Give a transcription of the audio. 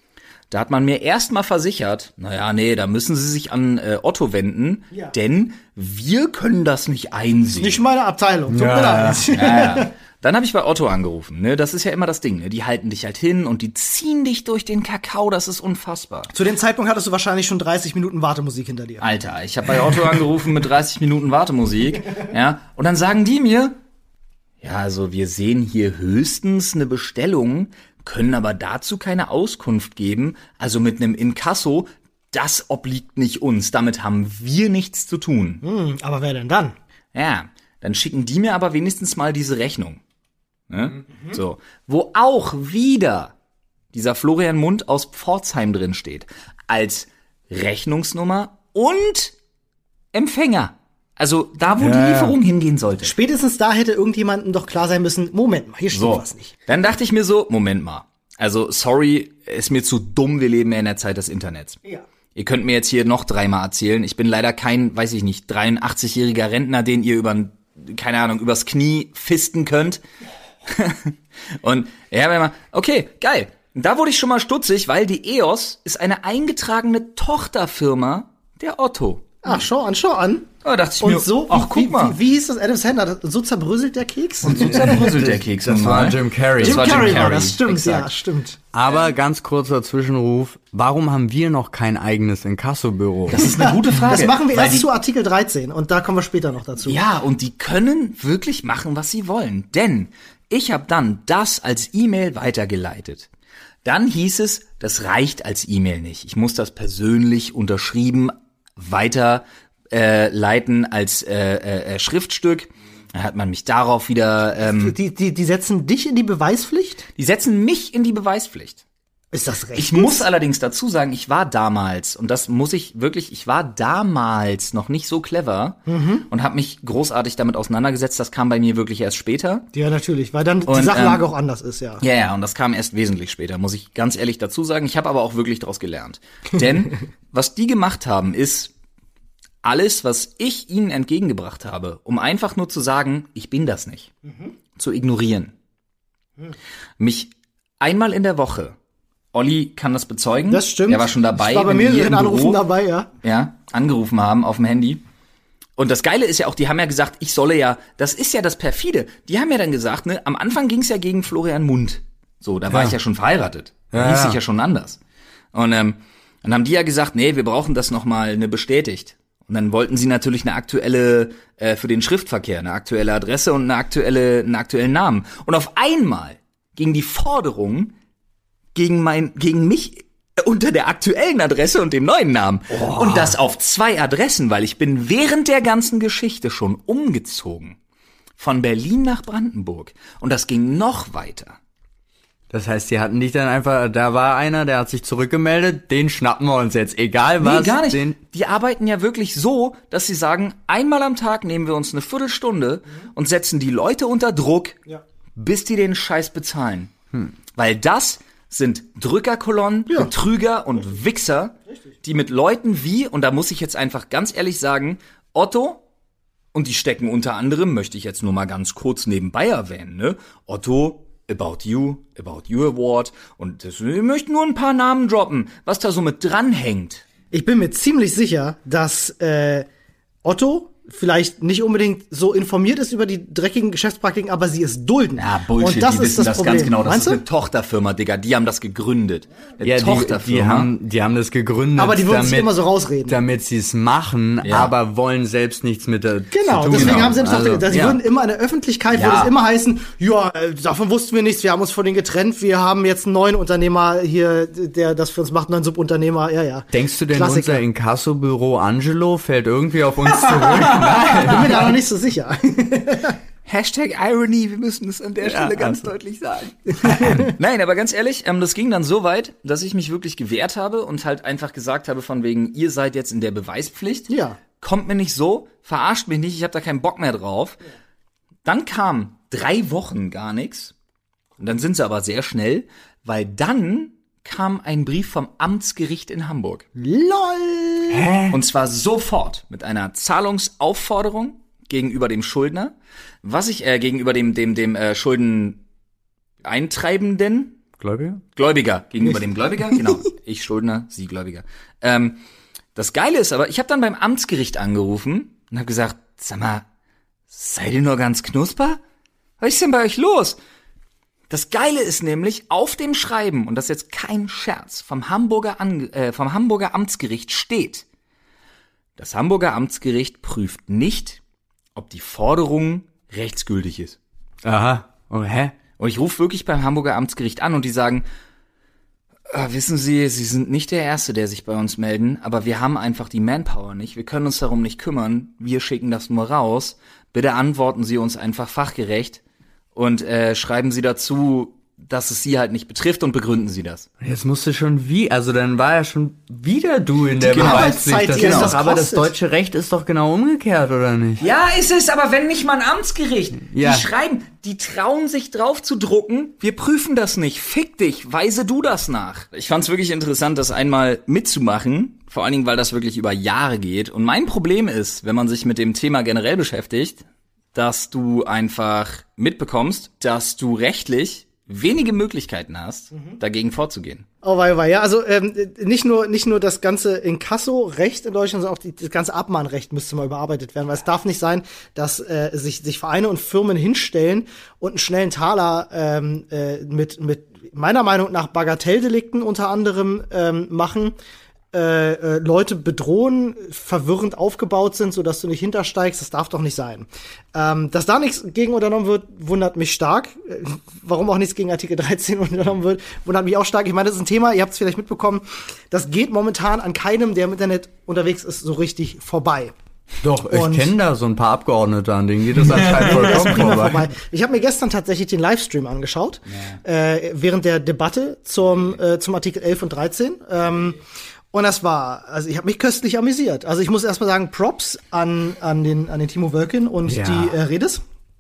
Da hat man mir erstmal versichert, naja, nee, da müssen Sie sich an äh, Otto wenden, Ja. denn wir können das nicht einsehen. Nicht meine Abteilung. Tut Ja, mir ja. leid. Ja, ja. Dann habe ich bei Otto angerufen. Ne? Das ist ja immer das Ding. Ne? Die halten dich halt hin und die ziehen dich durch den Kakao. Das ist unfassbar. Zu dem Zeitpunkt hattest du wahrscheinlich schon 30 Minuten Wartemusik hinter dir. Alter, ich habe bei Otto angerufen mit 30 Minuten Wartemusik. Ja, und dann sagen die mir, ja, also wir sehen hier höchstens eine Bestellung, können aber dazu keine Auskunft geben. Also mit einem Inkasso, das obliegt nicht uns. Damit haben wir nichts zu tun. Hm, aber wer denn dann? Ja, dann schicken die mir aber wenigstens mal diese Rechnung. Ne? So, wo auch wieder dieser Florian Mund aus Pforzheim drin steht. Als Rechnungsnummer und Empfänger. Also da, wo Ja, die ja. Lieferung hingehen sollte. Spätestens da hätte irgendjemandem doch klar sein müssen, Moment mal, hier stimmt So, was nicht. dann dachte ich mir so, Moment mal. Also, sorry, ist mir zu dumm, wir leben ja in der Zeit des Internets. Ja. Ihr könnt mir jetzt hier noch dreimal erzählen. Ich bin leider kein, weiß ich nicht, 83-jähriger Rentner, den ihr über, keine Ahnung, übers Knie fisten könnt. Und ja, wenn man, okay, geil. Da wurde ich schon mal stutzig, weil die EOS ist eine eingetragene Tochterfirma der Otto. Ach, schau an, schau an. Da dachte ich Und mir, so, ach, wie, guck mal. Wie, wie, wie hieß das Adam Sandler? So zerbröselt der Keks? so zerbröselt der Keks Das war. Jim Carrey. Jim war Jim Carrey war das, stimmt, exakt. ja, stimmt. Aber ganz kurzer Zwischenruf, warum haben wir noch kein eigenes Inkassobüro? Das ist eine gute Frage. Das machen wir weil erst die, zu Artikel 13 und da kommen wir später noch dazu. Ja, und die können wirklich machen, was sie wollen. Denn ich habe dann das als E-Mail weitergeleitet. Dann hieß es, das reicht als E-Mail nicht. Ich muss das persönlich unterschrieben weiter äh, leiten als äh, äh, äh, Schriftstück. Dann hat man mich darauf wieder. Ähm, Die, die, die setzen dich in die Beweispflicht? die setzen mich in die Beweispflicht. Ist das recht? Ich muss allerdings dazu sagen, ich war damals, und das muss ich wirklich, ich war damals noch nicht so clever und habe mich großartig damit auseinandergesetzt. Das kam bei mir wirklich erst später. Ja, natürlich, weil dann die Und, Sachlage ähm, auch anders ist, ja. Ja, ja, und das kam erst wesentlich später, muss ich ganz ehrlich dazu sagen. Ich habe aber auch wirklich daraus gelernt. Denn was die gemacht haben, ist alles, was ich ihnen entgegengebracht habe, um einfach nur zu sagen, ich bin das nicht, zu ignorieren. Mich einmal in der Woche, Olli kann das bezeugen. Das stimmt. Der war schon dabei. Ich war bei mehreren Anrufen Büro- dabei, ja. ja, angerufen haben auf dem Handy. Und das Geile ist ja auch, die haben ja gesagt, ich solle ja, das ist ja das perfide. Die haben ja dann gesagt, ne, am Anfang ging's ja gegen Florian Mund. So, da war Ja. ich ja schon verheiratet. Ja, hieß ja. ich ja schon anders. Und ähm, dann haben die ja gesagt, nee, wir brauchen das noch mal eine bestätigt. Und dann wollten sie natürlich eine aktuelle äh, für den Schriftverkehr, eine aktuelle Adresse und eine aktuelle, einen aktuellen Namen. Und auf einmal ging die Forderung gegen mein, gegen mich unter der aktuellen Adresse und dem neuen Namen. Und das auf zwei Adressen, weil ich bin während der ganzen Geschichte schon umgezogen. Von Berlin nach Brandenburg. Und das ging noch weiter. Das heißt, die hatten dich dann einfach, da war einer, der hat sich zurückgemeldet, den schnappen wir uns jetzt, egal was. nee, gar nicht. Den, Die arbeiten ja wirklich so, dass sie sagen, einmal am Tag nehmen wir uns eine Viertelstunde und setzen die Leute unter Druck, Ja. bis die den Scheiß bezahlen. Weil das sind Drückerkolonnen, Betrüger und Wichser, die mit Leuten wie, und da muss ich jetzt einfach ganz ehrlich sagen, Otto, und die stecken unter anderem, möchte ich jetzt nur mal ganz kurz nebenbei erwähnen, ne? Otto, About You, About You Award, und das, ich möchte nur ein paar Namen droppen, was da so mit dranhängt. Ich bin mir ziemlich sicher, dass äh, Otto vielleicht nicht unbedingt so informiert ist über die dreckigen Geschäftspraktiken, aber sie es dulden. Ja, Bullshit, Und das die ist wissen das, das, Problem. ganz genau. Das Meinst ist du? eine Tochterfirma, Digga. Die haben das gegründet. Eine Ja, die, Tochterfirma. die, haben, die haben das gegründet. Aber die wollen sich damit- immer so rausreden. Damit sie es machen, Ja. aber wollen selbst nichts mit der Genau, zu tun deswegen haben. haben sie also, also, Sie ja. würden immer in der Öffentlichkeit Ja. würde es immer heißen, ja, äh, davon wussten wir nichts, wir haben uns von denen getrennt, wir haben jetzt einen neuen Unternehmer hier, der das für uns macht, einen neuen Subunternehmer, ja, ja. Denkst du denn, Klassiker. unser Inkassobüro Angelo fällt irgendwie auf uns zurück? Ich bin mir da noch nicht so sicher. Hashtag Irony, wir müssen es an der Stelle ganz deutlich sagen. Nein, aber ganz ehrlich, ähm, das ging dann so weit, dass ich mich wirklich gewehrt habe und halt einfach gesagt habe, von wegen, ihr seid jetzt in der Beweispflicht. Ja. Kommt mir nicht so, verarscht mich nicht, ich habe da keinen Bock mehr drauf. Dann kam drei Wochen gar nichts. Und dann sind sie aber sehr schnell, weil dann kam ein Brief vom Amtsgericht in Hamburg. LOL! Und zwar sofort mit einer Zahlungsaufforderung gegenüber dem Schuldner, was ich äh, gegenüber dem dem dem äh, Schuldeneintreibenden Gläubiger? Gläubiger gegenüber dem Gläubiger, genau, ich Schuldner, sie Gläubiger. Ähm, das Geile ist aber, ich habe dann beim Amtsgericht angerufen und habe gesagt, sag mal, seid ihr nur ganz knusper? Was ist denn bei euch los? Das Geile ist nämlich, auf dem Schreiben, und das ist jetzt kein Scherz, vom Hamburger, Ange äh, vom Hamburger Amtsgericht steht, das Hamburger Amtsgericht prüft nicht, ob die Forderung rechtsgültig ist. Aha. Oh, hä? Und ich rufe wirklich beim Hamburger Amtsgericht an und die sagen, "Ah, wissen Sie, Sie sind nicht der Erste, der sich bei uns melden, aber wir haben einfach die Manpower nicht. Wir können uns darum nicht kümmern. Wir schicken das nur raus. Bitte antworten Sie uns einfach fachgerecht und äh, schreiben Sie dazu, dass es Sie halt nicht betrifft und begründen Sie das. Jetzt musste schon wie, also dann war ja schon wieder du in der Die Arbeitszeit. Das ist das doch, aber das deutsche Recht ist doch genau umgekehrt, oder nicht? Ja, ist es, aber wenn nicht mal ein Amtsgericht. Ja. Die schreiben, die trauen sich drauf zu drucken, wir prüfen das nicht. Fick dich, weise du das nach. Ich fand's wirklich interessant, das einmal mitzumachen. Vor allen Dingen, weil das wirklich über Jahre geht. Und mein Problem ist, wenn man sich mit dem Thema generell beschäftigt, dass du einfach mitbekommst, dass du rechtlich wenige Möglichkeiten hast, dagegen vorzugehen. Oh, wei, wei, ja, also ähm, nicht nur nicht nur das ganze Inkasso-Recht in Deutschland, sondern auch die, das ganze Abmahnrecht müsste mal überarbeitet werden, weil es darf nicht sein, dass äh, sich sich Vereine und Firmen hinstellen und einen schnellen Taler ähm, äh, mit mit meiner Meinung nach Bagatelldelikten unter anderem ähm, machen. Äh, äh, Leute bedrohen, verwirrend aufgebaut sind, sodass du nicht hintersteigst, das darf doch nicht sein. Ähm, dass da nichts gegen unternommen wird, wundert mich stark. Äh, warum auch nichts gegen Artikel 13 unternommen wird, wundert mich auch stark. Ich meine, das ist ein Thema, ihr habt es vielleicht mitbekommen, das geht momentan an keinem, der im Internet unterwegs ist, so richtig vorbei. Doch, Und- ich kenne da so ein paar Abgeordnete, an denen geht das anscheinend vollkommen vorbei. vorbei. Ich habe mir gestern tatsächlich den Livestream angeschaut, äh, während der Debatte zum, äh, zum Artikel 11 und 13. Ähm, und das war, also ich habe mich köstlich amüsiert. Also ich muss erstmal sagen, Props an, an, den, an den Timo Wölken und Ja. die äh, Redes.